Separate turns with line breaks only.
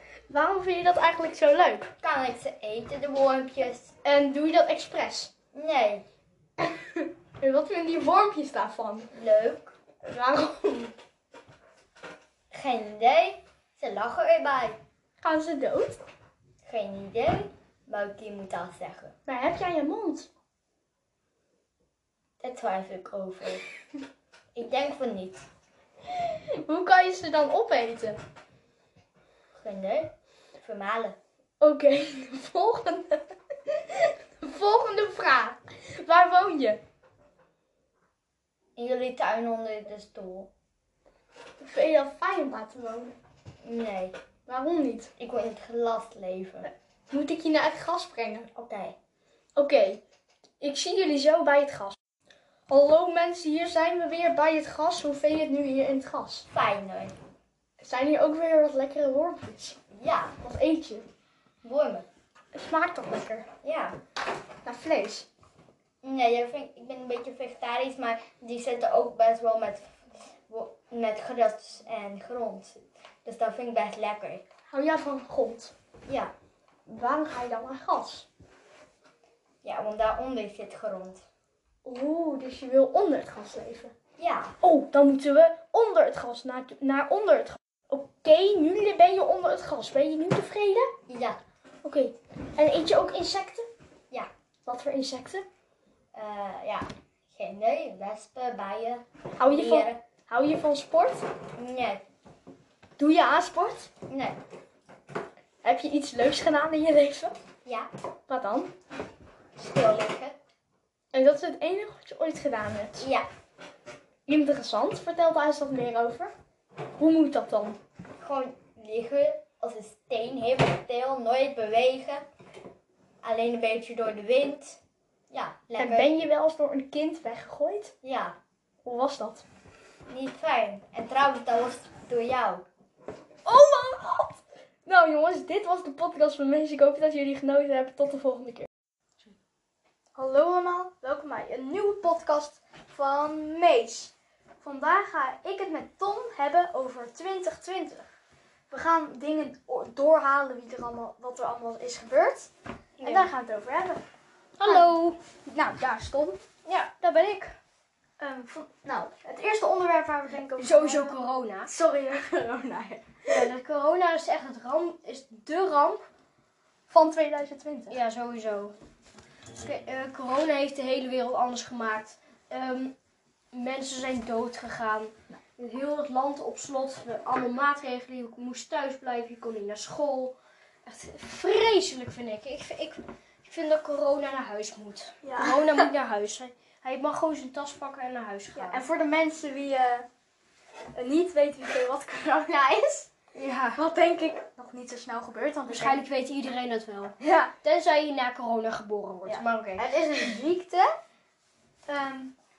Waarom vind je dat eigenlijk zo leuk?
Kan ik ze eten, de wormpjes?
En doe je dat expres?
Nee,
En wat vinden die wormpjes daarvan?
leuk.
Waarom?
Geen idee. Ze lachen erbij.
Gaan ze dood?
Geen idee. Buikje moet dat zeggen.
Maar heb jij een mond?
Daar twijfel ik over. ik denk van niet.
Hoe kan je ze dan opeten?
Geen idee. Vermalen.
Oké, de volgende. De volgende vraag. Waar woon je?
In jullie tuin onder de stoel?
Vind je dat fijn om daar te wonen?
Nee,
Waarom niet?
ik wil in het glas leven.
Moet ik je naar het gas brengen?
Oké.
Oké, ik zie jullie zo bij het gas. Hallo mensen, hier zijn we weer bij het gas. Hoe vind je het nu hier in het gas?
Fijner.
Zijn hier ook weer wat lekkere wormpjes?
Ja,
Wat eet je?
wormen.
Het smaakt toch lekker?
Ja.
Naar vlees.
Nee, dat vind ik, ik ben een beetje vegetarisch, maar die zitten ook best wel met, wo- met gras en grond. Dus dat vind ik best lekker.
Hou jij van grond?
Ja,
Waarom ga je dan naar gas?
ja want daaronder zit grond.
Oeh, dus je wil onder het gas leven.
Ja,
Oh, dan moeten we onder het gas, naar, naar onder het gas. Oké, nu ben je onder het gas. Ben je nu tevreden?
ja.
Oké, en eet je ook insecten?
Ja.
Wat voor insecten?
Eh, ja, geen idee. Wespen, bijen,
Hou je, van,
dieren.
hou je van sport?
Nee,
Doe je aan sport?
nee.
Heb je iets leuks gedaan in je leven?
Ja,
Wat dan?
stil liggen.
En dat is het enige wat je ooit gedaan hebt.
Ja,
Interessant, vertel daar eens wat meer over. Hoe moet dat dan?
gewoon liggen als een steen, helemaal stil, nooit bewegen. Alleen een beetje door de wind. Ja,
En
lekker.
ben je wel eens door een kind weggegooid?
Ja.
Hoe was dat?
Niet fijn. En trouwens, dat was door jou.
Oh mijn god! Nou jongens, dit was de podcast van mensen. Ik hoop dat jullie genoten hebben. Tot de volgende keer. Hallo allemaal, welkom bij een nieuwe podcast van Mees. Vandaag ga ik het met Tom hebben over 2020. We gaan dingen doorhalen wie er allemaal, wat er allemaal is gebeurd. En daar gaan we het over hebben.
Hallo.
Nou, daar is Tom.
Ja.
Daar ben ik. Ehm, van- nou, het eerste onderwerp waar we denk ik over
Sowieso
gaan
corona.
hebben- Sorry, corona.
Ja, dat corona is echt het ramp, is de ramp.
Van 2020.
Ja, sowieso. Oké, eh, corona heeft de hele wereld anders gemaakt. Ehm, mensen zijn dood gegaan. Heel het land op slot. We- Allemaal maatregelen. Je moest thuis blijven. Je kon niet naar school. Echt vreselijk vind ik. Ik, vind- ik, ik vind dat corona naar huis moet.
Ja.
Corona moet naar huis. Hij, hij mag gewoon zijn tas pakken en naar huis gaan.
Ja, en voor de mensen die eh, niet weten wie- wat corona is,
Ja,
wat denk ik nog niet zo snel gebeurt. Want
waarschijnlijk weet iedereen dat wel.
Ja,
Tenzij je na corona geboren wordt.
Ja.
Maar oké.
het is een ziekte. ehm,